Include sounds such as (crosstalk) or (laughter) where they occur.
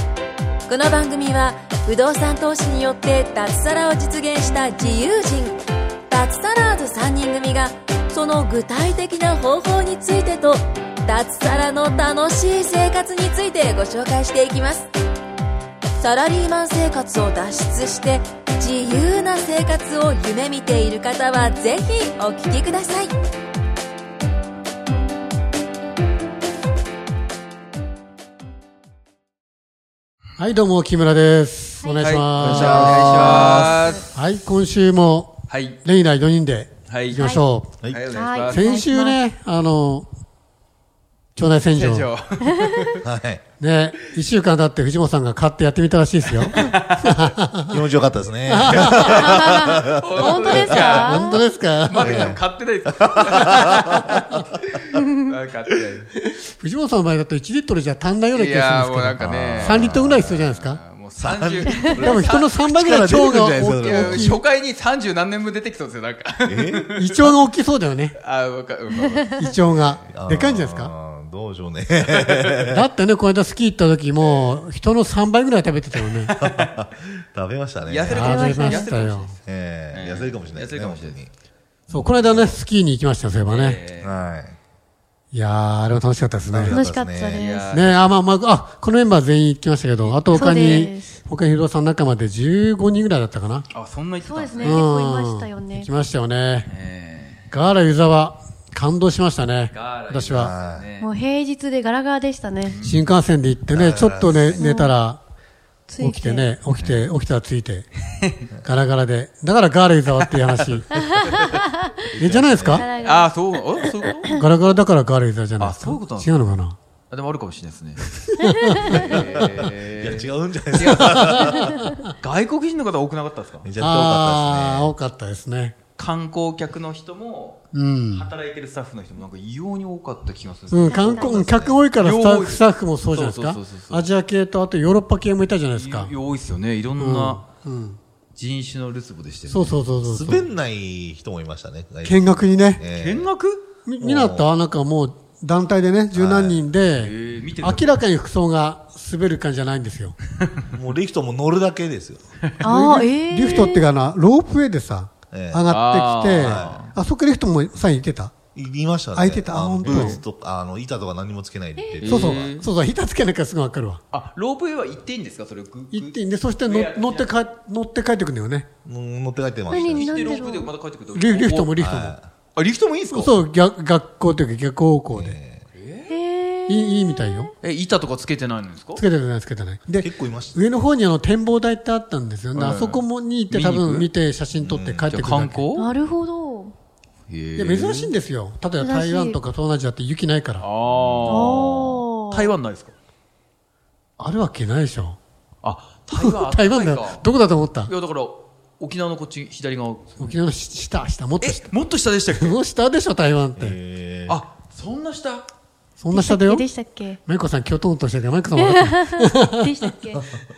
この番組は不動産投資によって脱サラを実現した自由人脱サラーズ3人組がその具体的な方法についてと脱サラの楽しい生活についてご紹介していきますサラリーマン生活を脱出して自由な生活を夢見ている方はぜひお聞きくださいはい、どうも、木村です。お願いします。願いします。はい、今週も、はい。レギュラー4人ではい。行きましょう。はい。はい、お願いしはまいす。先週ね、あの、町内選店挙、長。はい。ね、1週間経って藤本さんが買ってやってみたらしい (laughs) ですよ。気持ちよかったですね。 (laughs) 本当です本か当ですかマルさん買ってないですかあ買ってない藤本さんの場合だと1リットルじゃ足んないようなです。い気やがー、すもうなるんんですけかど、ね。 3リットルぐらい必要じゃないですかあーもう30。多分人の3倍ぐらい腸が口から出てくるんじゃ大なきい初回に30何年分出てきそうですよ、なんか。胃腸が大きそうだよね。あー、わかる。わかる胃腸が。でかいんじゃないですかかどうでしょうね。だってね、この間スキー行った時も、人の3倍ぐらい食べてたよ (laughs) ね。食べましたね。痩せるかも食べしれなまい。したよ。えー痩せるかもしれないです痩せね。るかもしれない本そう、この間ね、スキーに行きましたよ、そういえばね。当えにはい。いやー、あれも楽しかったですね。楽楽ししかかっったたでですすーいねやーねあ、まあまあ、あ、このメンバー全員行きましたけど、あと他そうにです、他に不動産仲間で15人ぐらいだったかな。あ、そんな言ってそうたんでですすね。ね、うん結構いましたよ行ねきましたよね。えガーラ湯沢、感動しましたね。ーガーラ私は。はもう平日でガラガラでしたね新幹線で行ってね、ちょっとね、寝たら、つ起いきてね、起きて、起きたらついて、ガラガラで。だからガーラ湯沢っていう (laughs) 話。え、じゃないですガ (laughs) かラガラあー、そう、あそういうことガラガラだからガーラ湯沢じゃないですか。あそういうことなん違うのかなあでもあるかもしれ (laughs) ないですね。いや、えー違うんじゃないで (laughs) すか。外国人の方多くなかったですかめちゃくちゃ多ああー、かっ多かったですね。観光客の人も、うん。働いてるスタッフの人もなんか異様に多かった気がするんですようん、観光、客多いからスタッ両フ方スタッフもそうじゃないですかそうそうそう。そうアジア系と、あとヨーロッパ系もいたじゃないですかい。多いですよね。いろんなうん。人種のるつぼでして、ねそうそうそうたそですね。う。滑んない人もいましたね。見学にね。えー見学み、みなったなんかもう団体でね、十何人でー、見てる明らかに服装が滑る感じじゃないんですよ。もうリフトも乗るだけですよ。あーえーリフトってかな、ロープウェイでさ、え上えがってきて、ああそこリフトもさ、行ってた。いましたね。開いてたああの本当ブーツとか、あの、板とか何もつけないで行って。そうそうへ。そうそう、板つけなきゃすぐわかるわ。あ、ロープウェイは行っていいんですかそれ。ぐ行っていんで、そして上乗やって乗って帰、乗って帰ってくんだよね。うん乗って帰ってました何ね。行ってロなんーでプろウェうイまた帰ってくるリリフトもリリフトも。はあ、リフトもいいんですかそう、逆、学校というか逆方向で。えーいい、いいみたいよ。え、板とかつけてないんですかつけてない、つけてない。でい、結構いました。上の方にあの展望台ってあったんですよね。はいあそこもに行って見多に行く分見て写真撮って帰ってじゃくるあだけ。観光なるほどいや、珍しいんですよ。例えば台湾とか東南アジアって雪ないから。あおあ。ー台湾ないですかあるわけないでしょ。あ、台湾 (laughs) 台湾だ暖かいよか。どこだと思ったいや、だから、沖縄のこっち、左側。沖縄のし下、下、もっとえ下。、もっと下でしたっそけの下でしょ、台湾って。えーあ、そんな下そんな下だよ。でしたっけマイコさん、今日トントンしてるから、マイコさん笑 (laughs) ってる。でしたっ (laughs) け